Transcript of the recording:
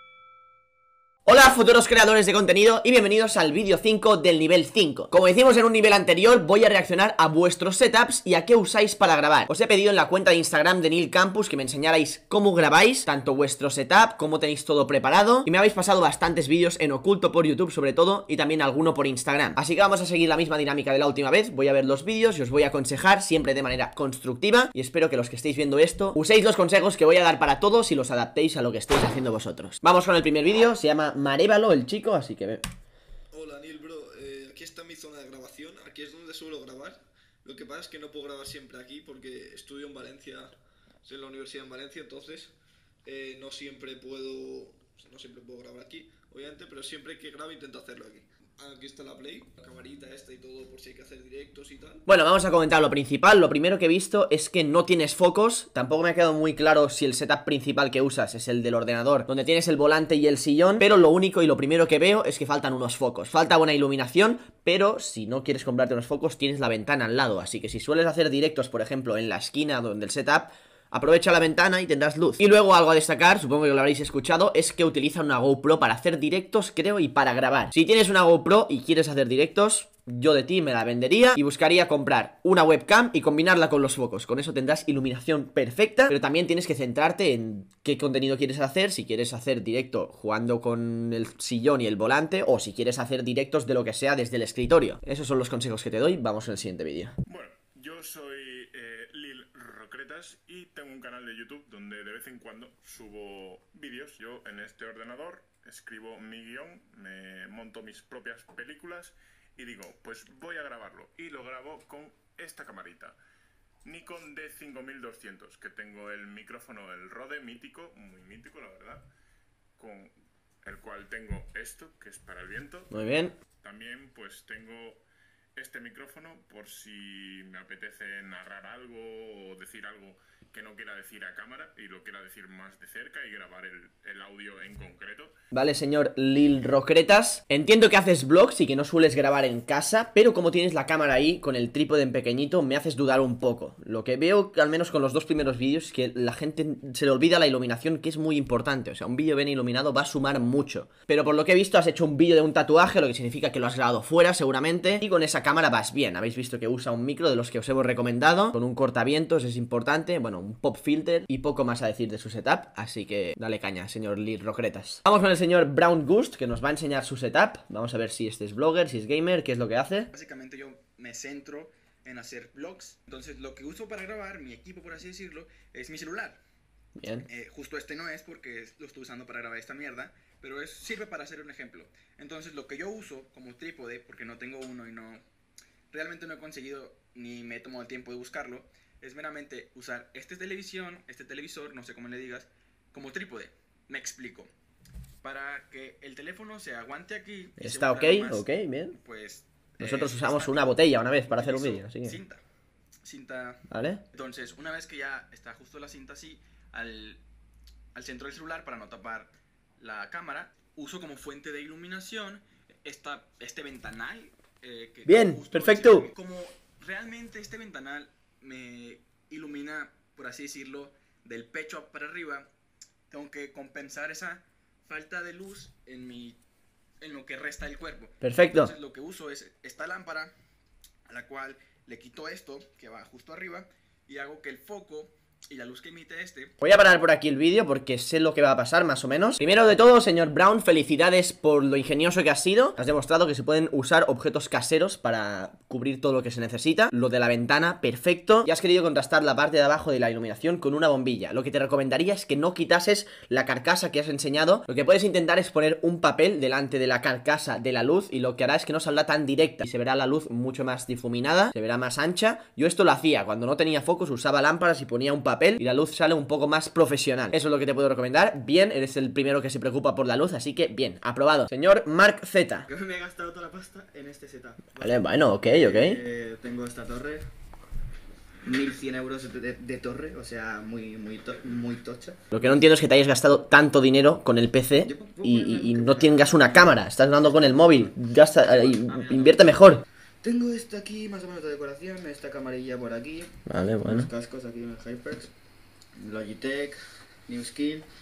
Hola futuros creadores de contenido y bienvenidos al vídeo 5 del nivel 5 Como decimos en un nivel anterior voy a reaccionar a vuestros setups y a qué usáis para grabar. Os he pedido en la cuenta de Instagram de Neil Campus que me enseñarais cómo grabáis Tanto vuestro setup, cómo tenéis todo preparado Y me habéis pasado bastantes vídeos en oculto por YouTube sobre todo y también alguno por Instagram. Así que vamos a seguir la misma dinámica de la última vez Voy a ver los vídeos y os voy a aconsejar siempre de manera constructiva Y espero que los que estéis viendo esto uséis los consejos que voy a dar para todos y los adaptéis a lo que estéis haciendo vosotros. Vamos con el primer vídeo, se llama Marévalo el chico, así que ve. Hola Neil, bro. Eh, aquí está mi zona de grabación. Aquí es donde suelo grabar. Lo que pasa es que no puedo grabar siempre aquí porque estudio en Valencia, en la universidad en Valencia, entonces eh, no siempre puedo, no siempre puedo grabar aquí, obviamente, pero siempre que grabo intento hacerlo aquí. Aquí está la Play, la camarita esta y todo por si hay que hacer directos y tal. Bueno, vamos a comentar lo principal. Lo primero que he visto es que no tienes focos. Tampoco me ha quedado muy claro si el setup principal que usas es el del ordenador, donde tienes el volante y el sillón. Pero lo único y lo primero que veo es que faltan unos focos. Falta buena iluminación, pero si no quieres comprarte unos focos, tienes la ventana al lado. Así que si sueles hacer directos, por ejemplo, en la esquina donde el setup Aprovecha la ventana y tendrás luz. Y luego algo a destacar, supongo que lo habréis escuchado, es que utiliza una GoPro para hacer directos, creo, y para grabar. Si tienes una GoPro y quieres hacer directos, yo de ti me la vendería y buscaría comprar una webcam y combinarla con los focos. Con eso tendrás iluminación perfecta, pero también tienes que centrarte en qué contenido quieres hacer, si quieres hacer directo jugando con el sillón y el volante o si quieres hacer directos de lo que sea desde el escritorio. Esos son los consejos que te doy, vamos al siguiente vídeo. Bueno, yo soy Y tengo un canal de YouTube donde de vez en cuando subo vídeos. Yo en este ordenador escribo mi guion, me monto mis propias películas y digo, pues voy a grabarlo. Y lo grabo con esta camarita. Nikon D5200, que tengo el micrófono, el Rode mítico, muy mítico la verdad, con el cual tengo esto, que es para el viento. Muy bien. También pues tengo este micrófono por si me apetece narrar algo o decir algo que no quiera decir a cámara y lo quiera decir más de cerca y grabar el, audio en concreto. Vale, señor Lil Rocretas. Entiendo que haces vlogs y que no sueles grabar en casa, pero como tienes la cámara ahí con el trípode en pequeñito, me haces dudar un poco. Lo que veo, al menos con los dos primeros vídeos, es que la gente se le olvida la iluminación, que es muy importante. O sea, un vídeo bien iluminado va a sumar mucho. Pero por lo que he visto, has hecho un vídeo de un tatuaje, lo que significa que lo has grabado fuera, seguramente. Y con esa cámara vas bien. Habéis visto que usa un micro de los que os hemos recomendado, con un cortavientos, es importante. Bueno, un pop filter y poco más a decir de su setup. Así que dale caña, señor Lil Rocretas. Vamos con el señor Brown Ghost, que nos va a enseñar su setup. Vamos a ver si este es blogger, si es gamer, qué es lo que hace. Básicamente yo me centro en hacer vlogs. Entonces lo que uso para grabar, mi equipo por así decirlo, es mi celular. Bien. Eh, justo este no es porque lo estoy usando para grabar esta mierda. pero es, sirve para hacer un ejemplo. Entonces lo que yo uso como trípode, porque no tengo uno y no, realmente no he conseguido ni me he tomado el tiempo de buscarlo, es meramente usar este televisión, este televisor, no sé cómo le digas, como trípode. Me explico. Para que el teléfono se aguante aquí. Está ok, más, ok, bien. Pues. Nosotros eh, usamos una botella una vez para hacer un vídeo, así que... Cinta. Cinta ¿Vale? entonces, una vez que ya está justo la cinta así, al, al centro del celular para no tapar la cámara, uso como fuente de iluminación esta, este ventanal. Eh, que Bien, justo perfecto. encima- Como realmente este ventanal me ilumina, por así decirlo, del pecho para arriba, tengo que compensar esa falta de luz en mi en lo que resta del cuerpo. Perfecto. Entonces lo que uso es esta lámpara a la cual le quito esto que va justo arriba y hago que el foco y la luz que emite este. Voy a parar por aquí el vídeo porque sé lo que va a pasar más o menos. Primero de todo, señor Brown, felicidades por lo ingenioso que has sido. Has demostrado que se pueden usar objetos caseros para cubrir todo lo que se necesita. Lo de la ventana, perfecto. Y has querido contrastar la parte de abajo de la iluminación con una bombilla. Lo que te recomendaría es que no quitases la carcasa que has enseñado. Lo que puedes intentar es poner un papel delante de la carcasa de la luz Y lo que hará es que no saldrá tan directa. Y se verá la luz mucho más difuminada, se verá más ancha. Yo esto lo hacía, cuando no tenía focos usaba lámparas y ponía un papel y la luz sale un poco más profesional. Eso es lo que te puedo recomendar. Bien, eres el primero que se preocupa por la luz, así que bien, aprobado. Señor Mark Z. Yo me he gastado toda la pasta en este setup. Vale, bueno, ok, ok. Eh, tengo esta torre. 1100 euros de, torre, o sea, muy, muy, to- muy tocha. Lo que no entiendo es que te hayas gastado tanto dinero con el PC y, y- y no tengas una cámara. Estás grabando con el móvil. Gasta, eh, invierte mejor. Tengo esto aquí, más o menos de decoración, esta camarilla por aquí, Vale, bueno. los cascos aquí en el HyperX, Logitech, New Skin,